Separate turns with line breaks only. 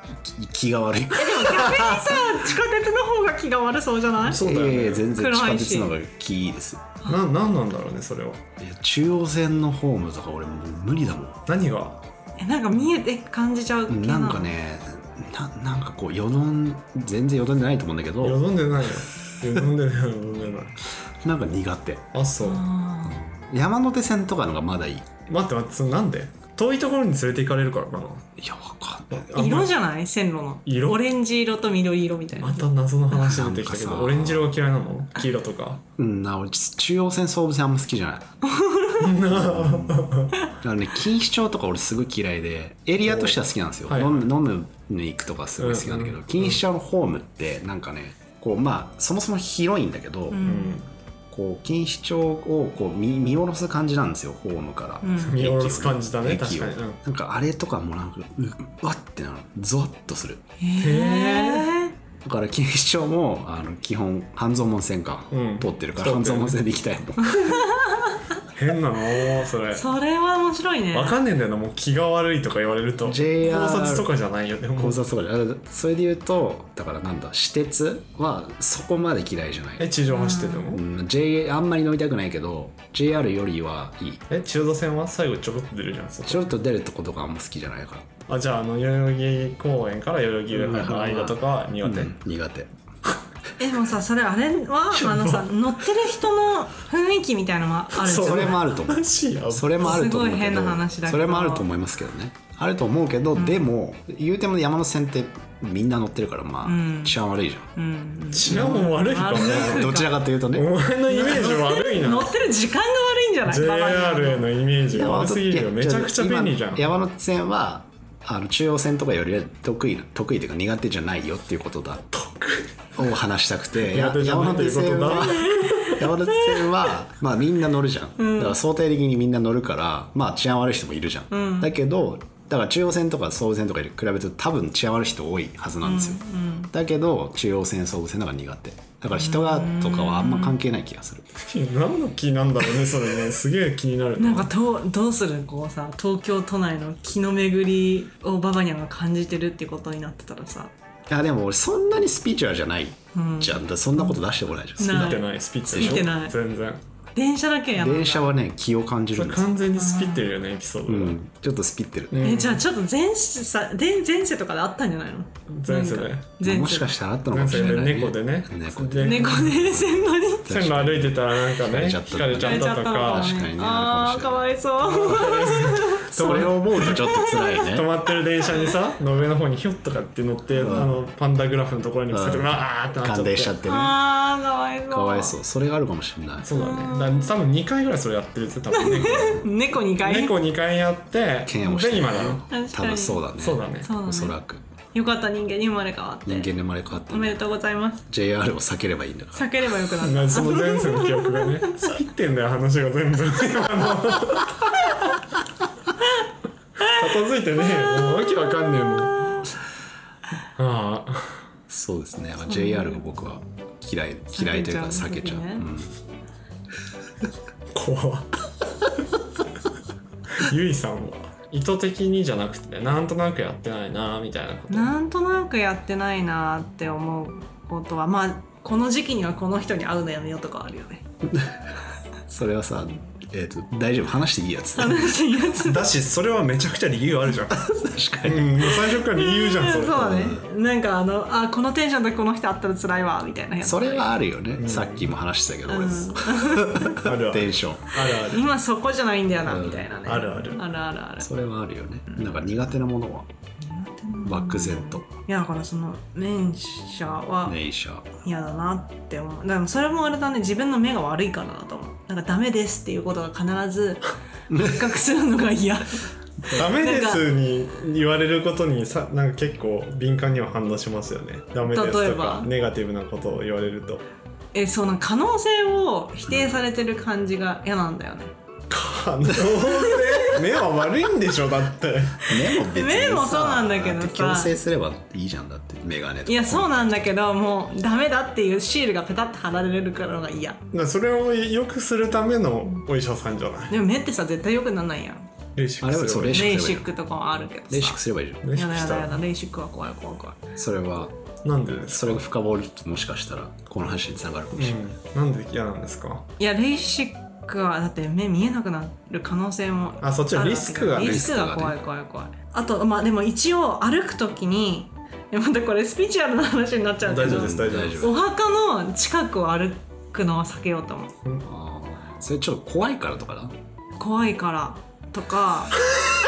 き気が悪いから
でも逆にさ地下鉄の方が気が悪そうじゃない
そうだよね
ええ全然
暗い
地
し
下鉄の方が気いいです
ななんなんだろうねそれはい
や中央線のホームとか俺もう無理だもん
何が
えなんか見えて感じちゃう系な
なんかねななんかこうよどん全然よどんでないと思うんだけ
よ
ど
どんでないよよどんでないよどんでない
なんか苦手
あそう
あー
山手線とかのがまだいいい
待って待ってそれなんで遠いところに連れて行かれるからかな
やわかんない
あんまり
色じゃない線路の
色
オレンジ色と緑色みたいな、
また謎の話出てきたけ
なんか
ど
さ
オレンジ色が嫌いなの黄色とか
うんな俺中央線総武線あんま好きじゃない あのね錦糸町とか俺すごい嫌いでエリアとしては好きなんですよ、
おはいはい
飲む飲むに行くとかすごい好きなんだけど、
うんうん
錦糸町のホームってなんかねこうまあそもそも広いんだけど、
う
うんん
こう錦糸町をこう見見下ろす感じなんですよホームから、
うん
見下ろす感じだね
駅
確か
を
にうん
なんかあれとかもなんかううわってなるゾワッとする
へえ
だから錦糸町もあの基本半蔵門線か、
うん
通ってるか
通って
ら
る
半蔵門線で行きたいもん
変なのそれ
それは面白いね
わかんねえんだよなもう気が悪いとか言われると
JR
考察とかじゃないよねも
交
う
差とかであそれで言うとだからなんだ私鉄はそこまで嫌いじゃな
え
い、
地上走ってて
う
も
ん、J あんまり乗りたくないけど JR よりはいい
え中央線は最後ちょこっと出るじゃんそこ
ちょっと出るとことかあんま好きじゃないから
あじゃああの代々木公園から代々木上原の間とかは苦手、
うん苦手
えでもさそれあれはあのさ乗ってる人の雰囲気みたいなのもあるじゃん
それもあると思う
話やば
それもあると思う
す
けど
ごい変な話だけど
それもあると思いますけどねあると思うけど、でも言うても山手線ってみんな乗ってるからまあ、
うん
治安悪いじゃ
うん
治安も悪いかもね
悪
ん
い
どちらかというとね、
お前のイメージ悪い
乗
な
ってる時間が悪いんじゃないバカに
JR へのイメージが悪すぎるよめちゃくちゃ便利じゃん
今山手線はあの中央線とかよりは得意得意というか苦手じゃないよっていうことだを話したくて
苦手じゃない
山手線は山手線はまあみんな乗る じゃん、だから想定的にみんな乗るからまあ治安悪い人もいるじゃん、だけどだから中央線とか総武線とかに比べると多分治安悪い人多いはずなんですよ、だけど中央線総武線の方が苦手だから人がとかはあんま関係ない気がする、
何の気なんだろうねそれねすげえ気になる
なんかとどうするこうさ東京都内の気の巡りをババニャが感じてるってことになってたらさ
いやでも俺そんなにスピーチュアルじゃないじゃん、だからそんなこと出してこないじゃん、
見てないスピッツでしょ
見てない
全然
電車だけやんのか
電車はね気を感じ
そ
るん
れ
ですよ、
完全にスピってるよねエピソー
う
ドが
ん、ちょっとスピってる、
うん
えじゃあちょっと前世さ前前世とかであったんじゃないの
前世で
なんか前世
もしかしたらあったの
前
かもし
世
れ
で
ない、ね、
猫でね
猫で
で
猫で線路に
線路歩いてたらなんかね
惹
惹
か
か
れ
れ
ち
ち
ゃ
ゃ
っ
ったとか
確かにね
あ
あ
あ
る
ー
か
か
もし
わいそう
それを思うとちょっと辛い
止
ね
まってる電車に さの上の方にひょっとかって乗って、あのパンダグラフのところにぶつかって
うん
わ、ーってなっちゃっ
感
て
電しちゃってねか
あーかわいそう
わいそうそれがあるかもしれない
そうだねだ多分2回ぐらいそれやってるって多 分ね
猫2回
猫2回やって
剣をして
で今なの
確
多
かに
分そうだね
そうだね
そうだね
おそらく
よかった人間に生まれ変わって
人間に生まれ変わって
おめで
ね
とうございます
JR を避ければいいんだから
避ければよくなった
なその前世の記憶 がね好きってんだよ話が全部あの片付いてねえよもうわけわかんねえもん ああ
そうですね JR が僕は嫌い嫌いというか避
避け
けち
ち
ゃ
ゃ
う
う
うん
怖っゆいさんは意図的にじゃなくてなんとなくやってないなみたいなこと
なんとなくやってないなーって思うことはまあこの時期にはこの人に会うのやめようとかあるよね。
それはさえっと大丈夫話していいやつ確
話していいやつ
だしそれはめちゃくちゃ理由あるじゃん
かに
うんもう最初から理由じゃんそ
そ
れ
うだね。なんかあのあこのテンションでこの人会ったら辛いわみたいなやつ。
それはあるよねさっきも話してたけど俺も
あるあ
テン
る
ション
あるある
今そこじゃないんだよなみたいなね。
あるある
あるあるある。
それはあるよねなんか苦手なものは漠然と
いやだからその面者は
ネイシャー
嫌だなって思う。でもそれもあれだね自分の目が悪いからだと思う。なんかダメですっていうことが必ず発覚するのが嫌。
ダメですに言われることにさなんか結構敏感には反応しますよねダメです
例え
とか
ば
ネガティブなことを言われると
えそうなんか可能性を否定されてる感じが嫌なんだよね。
可能性 目は悪いんでしょだって
目も別にさ
目もそうなんだけどさ
って矯正すればいいじゃんだってメガネとか
いやそうなんだけどもうダメだっていうシールがペタッと貼られるからのが嫌
なそれを良くするためのお医者さんじゃない
でも目ってさ絶対良くならないやん
レーシッ
あ
ク
れ
す
はそ
れば
う
い
レ
い
ー
レ
シ
ー
ック
シック
すればいい
とかはあるけどさ
レーシックすればいいじゃん
レーシ
や
ック
だ
し
や
た
だ
ら
やだレーシックは怖い怖い怖い
それは
なんでです
それが深掘るともしかしたらこの話につながるかもしれない、
うん、なんで嫌なんですか
いやレーシックはだって目見えなくなる可能性も
あそっちはリスクが
リスクが怖い怖い怖いあとまあでも一応歩く時にいやまたこれスピリチュアルな話になっちゃうけど
大丈夫です大丈夫です
お墓の近くを歩くのは避けようと思う
あそれちょっと怖いからとかな
怖いからとか